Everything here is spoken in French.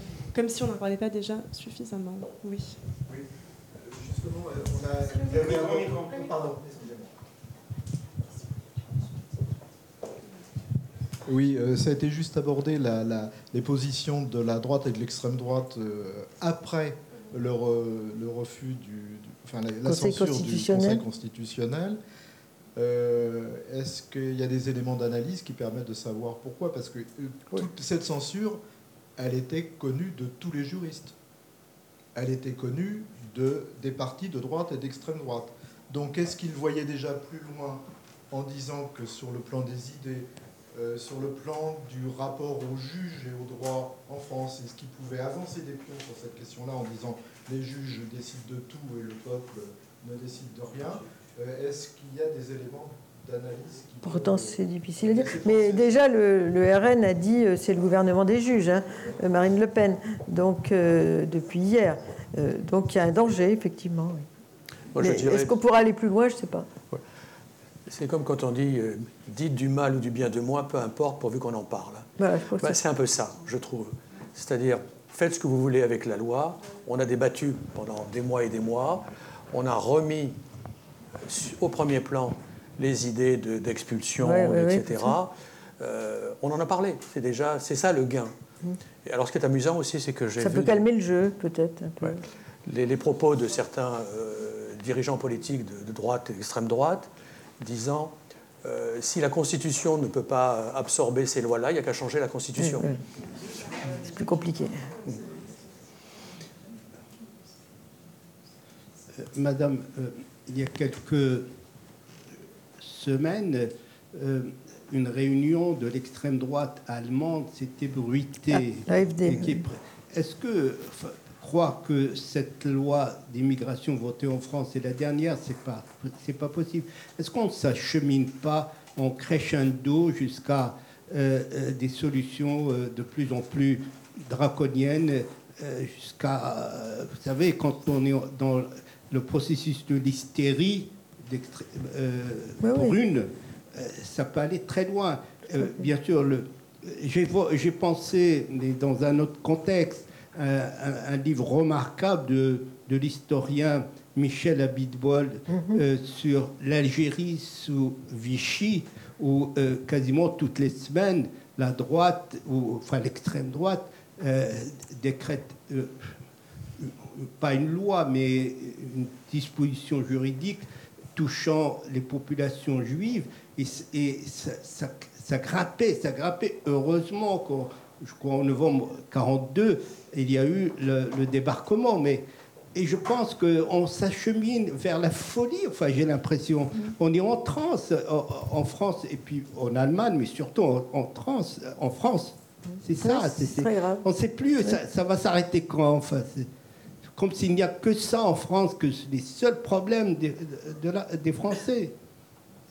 Comme si on n'en parlait pas déjà suffisamment. Oui. Oui. Justement, on a. Pardon. Oui, euh, ça a été juste abordé les positions de la droite et de l'extrême droite euh, après le, refus du, enfin, la, censure du Conseil constitutionnel. Euh, est-ce qu'il y a des éléments d'analyse qui permettent de savoir pourquoi? Parce que toute cette censure, elle était connue de tous les juristes. Elle était connue de, des partis de droite et d'extrême droite. Donc est-ce qu'ils voyaient déjà plus loin en disant que sur le plan des idées, euh, sur le plan du rapport aux juges et aux droits en France Est-ce qu'ils pouvaient avancer des pions sur cette question-là en disant les juges décident de tout et le peuple ne décide de rien euh, Est-ce qu'il y a des éléments d'analyse Pourtant, c'est difficile à dire. Mais déjà, le, RN a dit euh, c'est le gouvernement des juges, hein, Marine Le Pen, donc depuis hier. donc il y a un danger, effectivement. Est-ce qu'on pourra aller plus loin Je ne sais pas. C'est comme quand on dit euh, dites du mal ou du bien de moi, peu importe, pourvu qu'on en parle. Bah, c'est un peu ça, je trouve. C'est-à-dire, faites ce que vous voulez avec la loi. On a débattu pendant des mois et des mois. On a remis au premier plan les idées d'expulsion, etc. on en a parlé. C'est déjà, c'est ça le gain. Et alors, ce qui est amusant aussi, c'est que j'ai ça peut calmer le jeu, peut-être. Les, propos de certains dirigeants politiques de, droite et d'extrême droite disant euh, si la Constitution ne peut pas absorber ces lois-là, il n'y a qu'à changer la Constitution. C'est plus compliqué. Euh, Madame, euh, il y a quelques semaines, une réunion de l'extrême droite allemande s'est ébruitée. Ah, Est-ce que croire que cette loi d'immigration votée en France est la dernière, c'est pas, c'est pas possible. Est-ce qu'on ne s'achemine pas en crescendo jusqu'à euh, euh, des solutions euh, de plus en plus draconiennes, jusqu'à, vous savez, quand on est dans le processus de l'hystérie pour une, ça peut aller très loin. bien sûr, j'ai, pensé, mais dans un autre contexte, un, livre remarquable de, de l'historien Michel Abitbol mhm. euh, sur l'Algérie sous Vichy, où euh, quasiment toutes les semaines, la droite, ou enfin l'extrême droite, euh, décrète pas une loi, mais une disposition juridique touchant les populations juives. Et, ça, ça, ça, grimpait, ça grimpait. Heureusement, je crois en novembre 42, il y a eu le, débarquement, mais et je pense qu'on s'achemine vers la folie. Enfin, j'ai l'impression, on est en transe en, France et puis en Allemagne, mais surtout en, transe en France. C'est ça. C'est On ne sait plus. Ça, va s'arrêter quand Enfin, comme s'il n'y a que ça en France, que les seuls problèmes des, Français.